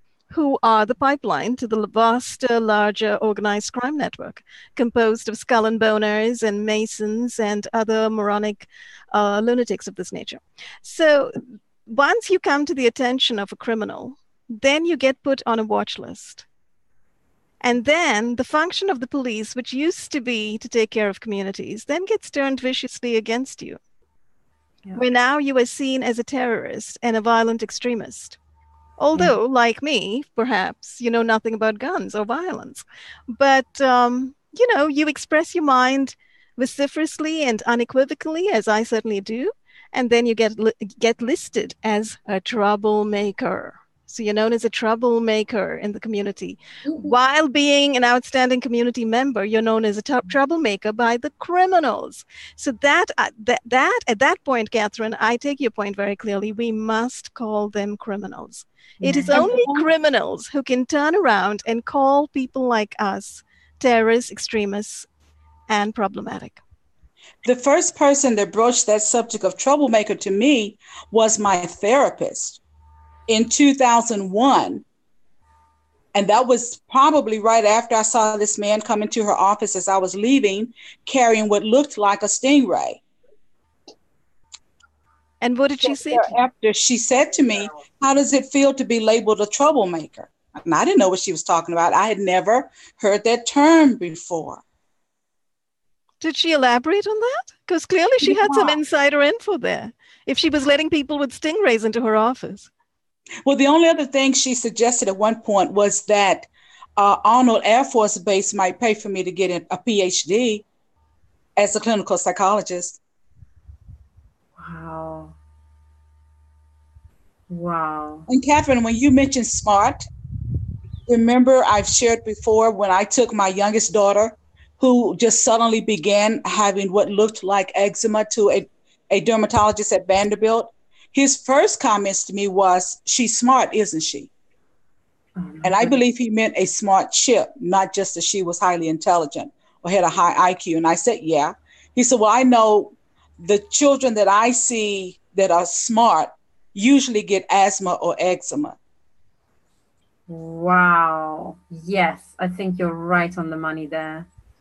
who are the pipeline to the vaster, larger organized crime network, composed of skull and boners and masons and other moronic uh, lunatics of this nature. So once you come to the attention of a criminal, then you get put on a watch list. And then the function of the police, which used to be to take care of communities, then gets turned viciously against you. Yeah. Where now you are seen as a terrorist and a violent extremist. Although, mm. like me, perhaps you know nothing about guns or violence. But, um, you know, you express your mind vociferously and unequivocally, as I certainly do, and then you get, li- get listed as a troublemaker. So you're known as a troublemaker in the community. Mm-hmm. While being an outstanding community member, you're known as a t- troublemaker by the criminals. So that, uh, that that at that point, Katherine, I take your point very clearly. We must call them criminals. Yeah. It is only criminals who can turn around and call people like us terrorists, extremists, and problematic. The first person that broached that subject of troublemaker to me was my therapist in 2001. And that was probably right after I saw this man come into her office as I was leaving, carrying what looked like a stingray. And what did she say? After she said to me, How does it feel to be labeled a troublemaker? And I didn't know what she was talking about. I had never heard that term before. Did she elaborate on that? Because clearly she had some insider info there if she was letting people with stingrays into her office. Well, the only other thing she suggested at one point was that uh, Arnold Air Force Base might pay for me to get a PhD as a clinical psychologist. Wow. Wow. And Katherine, when you mentioned smart, remember I've shared before when I took my youngest daughter, who just suddenly began having what looked like eczema to a, a dermatologist at Vanderbilt. His first comments to me was, She's smart, isn't she? Mm-hmm. And I believe he meant a smart chip, not just that she was highly intelligent or had a high IQ. And I said, Yeah. He said, Well, I know the children that I see that are smart usually get asthma or eczema. Wow. Yes, I think you're right on the money there.